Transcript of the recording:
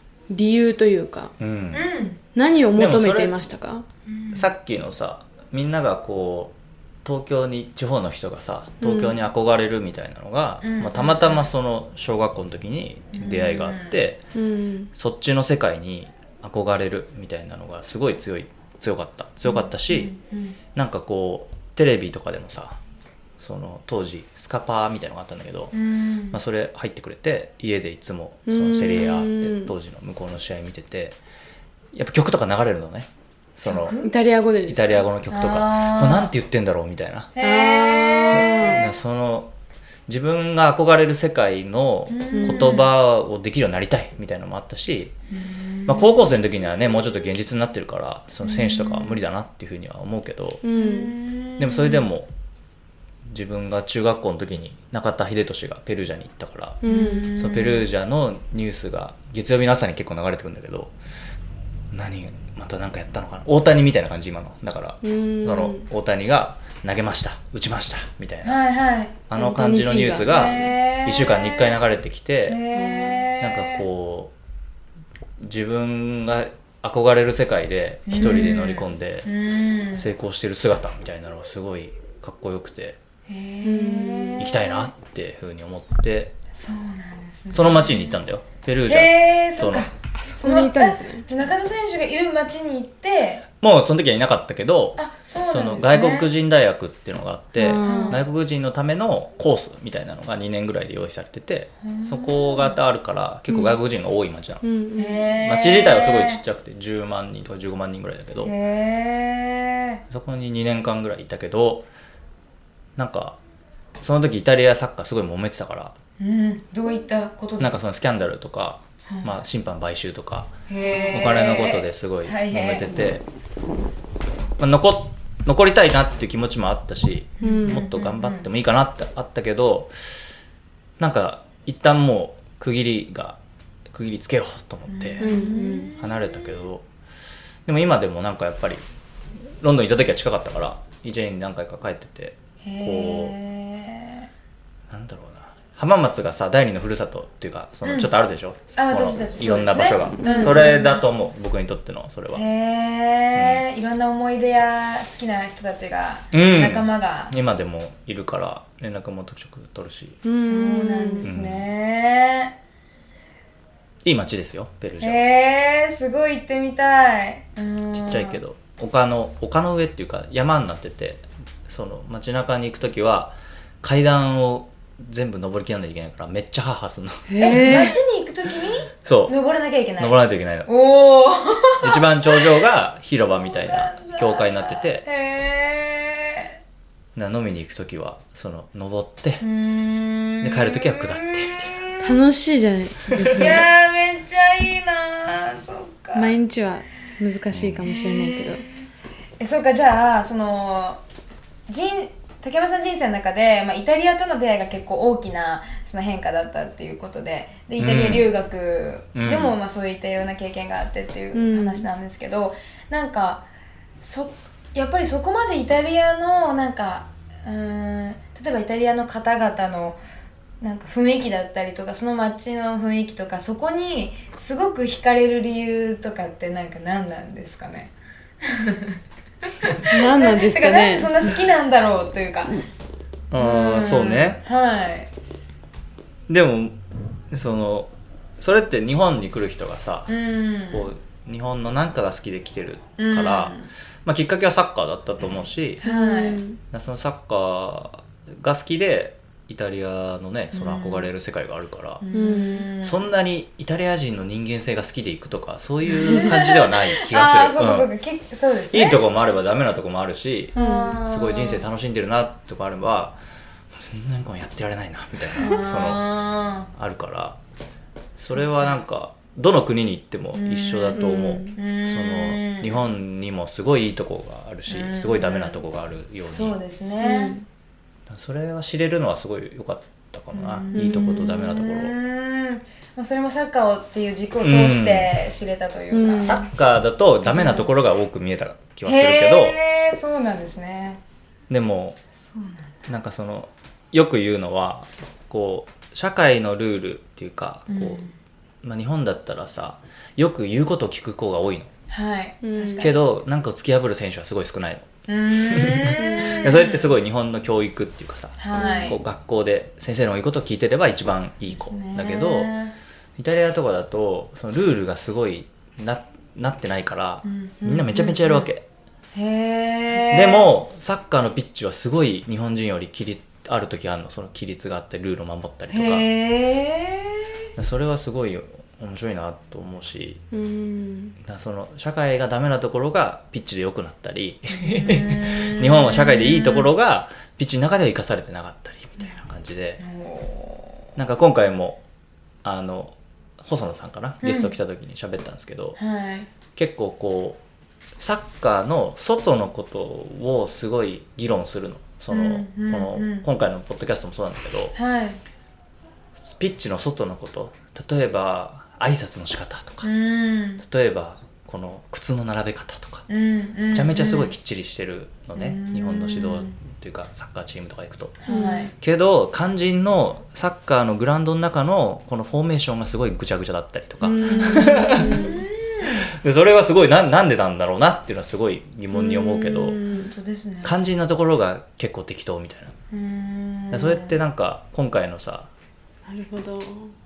う理由というかうんうん。何をでも求めそてれいましたかさっきのさみんながこう東京に地方の人がさ東京に憧れるみたいなのが、うんまあ、たまたまその小学校の時に出会いがあって、うんそっちの世界に憧れるみたいなのがすごい強い強かった強かったし、うんなんかこうテレビとかでもさその当時スカパーみたいなのがあったんだけど、うんまあ、それ入ってくれて家でいつもそのセリエ A って当時の向こうの試合見ててやっぱ曲とか流れるのねその曲イタリア語ででイすかタリア語の曲とかあーこれなんて言ってんだろうみたいなへなんえか。その自分が憧れる世界の言葉をできるようになりたいみたいなのもあったし、まあ、高校生の時にはねもうちょっと現実になってるからその選手とかは無理だなっていうふうには思うけどううんんでもそれでも自分が中学校の時に中田英寿がペルージャに行ったから、うんそのペルージャのニュースが月曜日の朝に結構流れてくるんだけど何また何かやったのかな大谷みたいな感じ今のだから、うんその大谷が投げました打ちましたみたいなはいはい。あの感じのニュース大が谷フィーバーへー1週間に1回流れてきて、へなんーかこう自分が憧れる世界で一人で乗り込んでうん。成功してる姿みたいなのがすごいかっこよくてへー行きたいなっていうふうに思ってそうなんですね。その町に行ったんだよペルージャへえ、そっかそ。そそこにいたんですねえじゃあ中田選手がいる町に行って、もうその時はいなかったけどあ、そうなんですね。の外国人大学っていうのがあってうん外国人のためのコースみたいなのが2年ぐらいで用意されててうんそこがあるから結構外国人が多い町なのうんへー。町自体はすごいちっちゃくて10万人とか15万人ぐらいだけどへそこに2年間ぐらいいたけどなんかその時イタリアサッカーすごい揉めてたからーうん。どういったことなんか、かそのスキャンダルとか、うんまあ、審判買収とかおお金のことですごい大揉変めてて、まあ、残残りたいなっていう気持ちもあったし、うんもっと頑張ってもいいかなってあったけどなんか一旦もう区切りが区切りつけようと思って。うんうん離れたけどでも今でもなんかやっぱりロンドンにいた時は近かったからイジェイに何回か帰っててこへうなんだろうな浜松がさ第二のふるさとっていうかそのちょっとあるでしょ、そこの私たちいろんな場所がそそ,、うですねうんれだと思う僕にとってのそれーは、へーいろんな思い出や好きな人たちが、うん仲間が、今でもいるから連絡も特色取るしそうなんですね、いい街ですよベルジャはへーすごい行ってみたいちっちゃいけどど丘の丘の上っていうか山になっててその街中に行く時は階段を全部登りきらないといけないからめっちゃハーハーするの えへー街に行くときにそう登らなきゃいけない登らないといけないのおお一番頂上が広場みたいな教会になっててへな飲みに行く時はその登ってんで帰る時は下ってみ楽しいじゃないですいねやーめっちゃいいなーそっか毎日は難しいかもしれないけどえそうかじゃあその人竹山さん人生の中で、まあ、イタリアとの出会いが結構大きなその変化だったっていうことででイタリア留学でも、うんまあ、そういったいろんな経験があってっていううん話なんですけど、なんかそやっぱりそこまでイタリアのなんかうーん例えばイタリアの方々のなんか雰囲気だったりとかその街の雰囲気とかそこにすごく惹かれる理由とかってなんか何なんですかね何なんですだからなんでねそんな好きなんだろうというか。ああそうねはい。でもそのそれって日本に来る人がさ、うん。こう日本の何かが好きで来てるから、うんまあ、きっかけはサッカーだったと思うし、はいうんそのサッカーが好きでイタリアのねその憧れる世界があるから、うんそんなにイタリア人の人間性が好きで行くとかそういう感じではない気がす あーそうかそうる。うんか、けそうですね。いいとこもあればダメなとこもあるしあーすごい人生楽しんでるなとかあれば全然こうやってられないなみたいなそのああるからそれはなんかどの国に行っても一緒だと思う。ーうんその日本にもすごいいいとこがあるしうんすごいダメなとこがあるようにそうですね。それは知れるのはすごい良かったかもな、うんいいとことダメなところうをんまあそれもサッカーをっていう軸を通して知れたというか。うんサッカーだとダメなところが多く見えた気はするけどへえ、そうなんですね。でもそうなんだ。なんかそのよく言うのはこう社会のルールっていうかこう、うんまあ、日本だったらさよく言うことを聞く子が多いのはい。うん確かけに。どなんか突き破る選手はすごい少ないの、うーんでそれってす ごい日本の教育っていうかさ、はい。こう学校で先生の言うことを聞いてれば一番いい子だけど、イタリアとかだとそのルールがすごいななってないから、んみんなめちゃめちゃやるわけ、へえ。でもサッカーのピッチはすごい日本人より規律ある時あるのその規律があってルールを守ったりとかへえ。それはすごい面白いなと思うしうんだからその社会がダメなところがピッチで良くなったり日日本は社会でいいところがピッチの中では生かされてなかったりみたいな感じでなんか今回もあの細野さんかなゲスト来た時に喋ったんですけど、はい結構こうサッカーの外のことをすごい議論するのその、うんうんこうのん今回のポッドキャストもそうなんだけどはいピッチの外のこと例えば挨拶の仕方とか、うん例えばこの靴の並べ方とか、うんうんめちゃめちゃすごいきっちりしてるのね、うん日本の指導というかサッカーチームとか行くと。はいけど肝心のサッカーのグラウンドの中のこのフォーメーションがすごいぐちゃぐちゃだったりとか、でそれはすごいななんでなんだろうなっていうのはすごい疑問に思うけど、本当ですね肝心なところが結構適当みたいな、うんそれってなんか今回のさなるほど